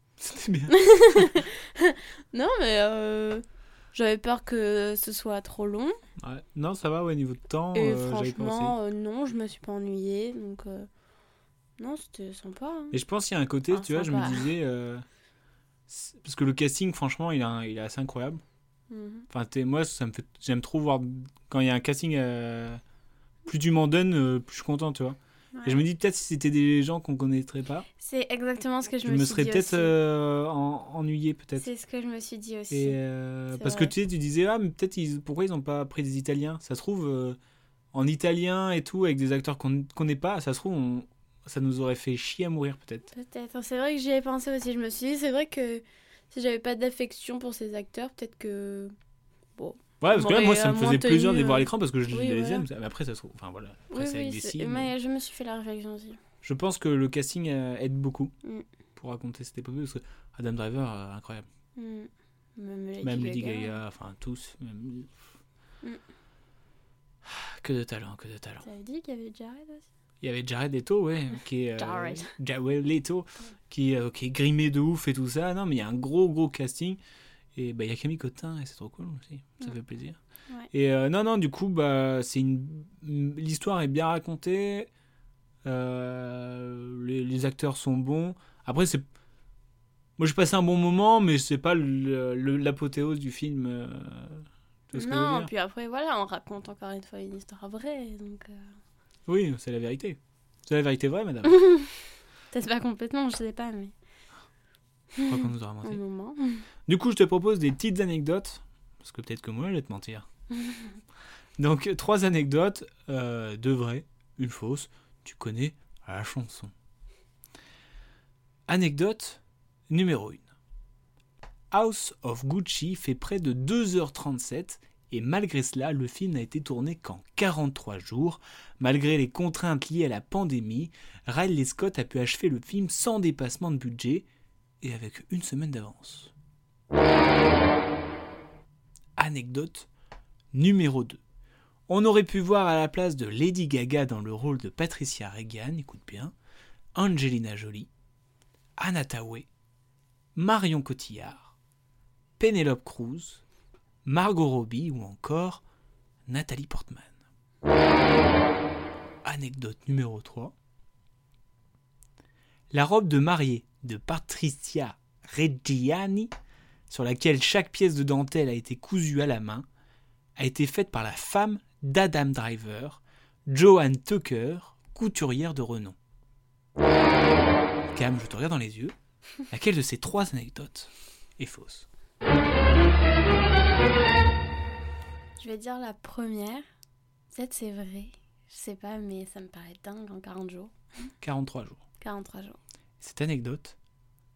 C'était bien. Non, mais euh, j'avais peur que ce soit trop long. Ouais. Non, ça va, ouais, niveau de temps, et euh, j'avais pas aussi. franchement, euh, non, je me suis pas ennuyée. Donc, euh, non, c'était sympa. hein. Et je pense qu'il y a un côté, Ah, tu vois, je me sympa. disais. euh, c'est- parce que le casting, franchement, il, a, il est assez incroyable. Mhm. Enfin, t'es- moi, ça me fait, j'aime trop voir quand il y a un casting. euh, plus tu m'en donnes, euh, plus je suis content, tu vois. Et je me dis peut-être si c'était des gens qu'on connaîtrait pas, C'est exactement ce que je, je me suis serais dit peut-être aussi. euh, en- ennuyé peut-être. C'est ce que je me suis dit aussi. Et euh, C'est parce vrai. que tu sais, tu disais ah mais peut-être ils, pourquoi ils n'ont pas pris des Italiens. Ça se trouve euh, en italien et tout avec des acteurs qu'on connaît pas, ça se trouve on- ça nous aurait fait chier à mourir peut-être. Peut-être. C'est vrai que j'y ai pensé aussi. Je me suis dit, c'est vrai que si j'avais pas d'affection pour ces acteurs, peut-être que. Ouais parce On que là, moi aurait, ça me euh, moins faisait plaisir de les tenu, voir à euh, l'écran parce que je oui, les voilà. aime. Mais après ça se trouve, enfin voilà, après, oui, c'est avec oui, des c'est- signes. mais je me suis fait la réflexion aussi. Je pense que le casting euh, aide beaucoup Mm. pour raconter cette épopée parce que Adam Driver euh, incroyable, Mhm. Même Lady même Lady Gaga. Gaga, enfin tous. même- Mm. Que de talent, que de talent. T'avais dit qu'il y avait Jared aussi Il y avait Jared Leto, ouais, qui est euh, Jared. Jared Leto, qui, euh, qui est grimé de ouf et tout ça. Non, mais il y a un gros, gros casting. Et bah, il y a Camille Cotin, et c'est trop cool aussi. Ça Ouais. fait plaisir. Mm. Ouais. Et euh, non, non, du coup, bah, c'est une... une- l'histoire est bien racontée. Euh, les, les acteurs sont bons. Après, c'est. Moi, j'ai passé un bon moment, mais c'est pas le- le- l'apothéose du film. euh, tu vois ce que je veux Non, dire puis après, voilà, on raconte encore une fois une histoire vraie. Donc. euh, Oui, c'est la vérité. C'est la vérité vraie, madame. Peut-être pas complètement, je sais pas, mais Je crois qu'on nous aura menti. un moment. Du coup, je te propose des petites anecdotes, parce que peut-être que moi, je vais te mentir. Donc, trois anecdotes, euh, deux vraies, une fausse. Tu connais la chanson. Anecdote numéro 1. House of Gucci fait près de 2h37 et malgré cela, le film n'a été tourné qu'en 43 jours. Malgré les contraintes liées à la pandémie, Riley Scott a pu achever le film sans dépassement de budget et avec une semaine d'avance. Anecdote numéro 2. On aurait pu voir à la place de Lady Gaga dans le rôle de Patricia Reagan, écoute bien, Angelina Jolie, Anna Tawai, Marion Cotillard, Penelope Cruz, Margot Robbie ou encore Nathalie Portman. Anecdote numéro 3. La robe de mariée de Patricia Reggiani sur laquelle chaque pièce de dentelle a été cousue à la main, a été faite par la femme d'Adam Driver, Joanne Tucker, couturière de renom. Cam, je te regarde dans les yeux. Laquelle de ces trois anecdotes est fausse Je vais dire la première. Peut-être c'est vrai. Je sais pas, mais ça me paraît dingue en 40 jours. 43 jours. 43 jours. Cette anecdote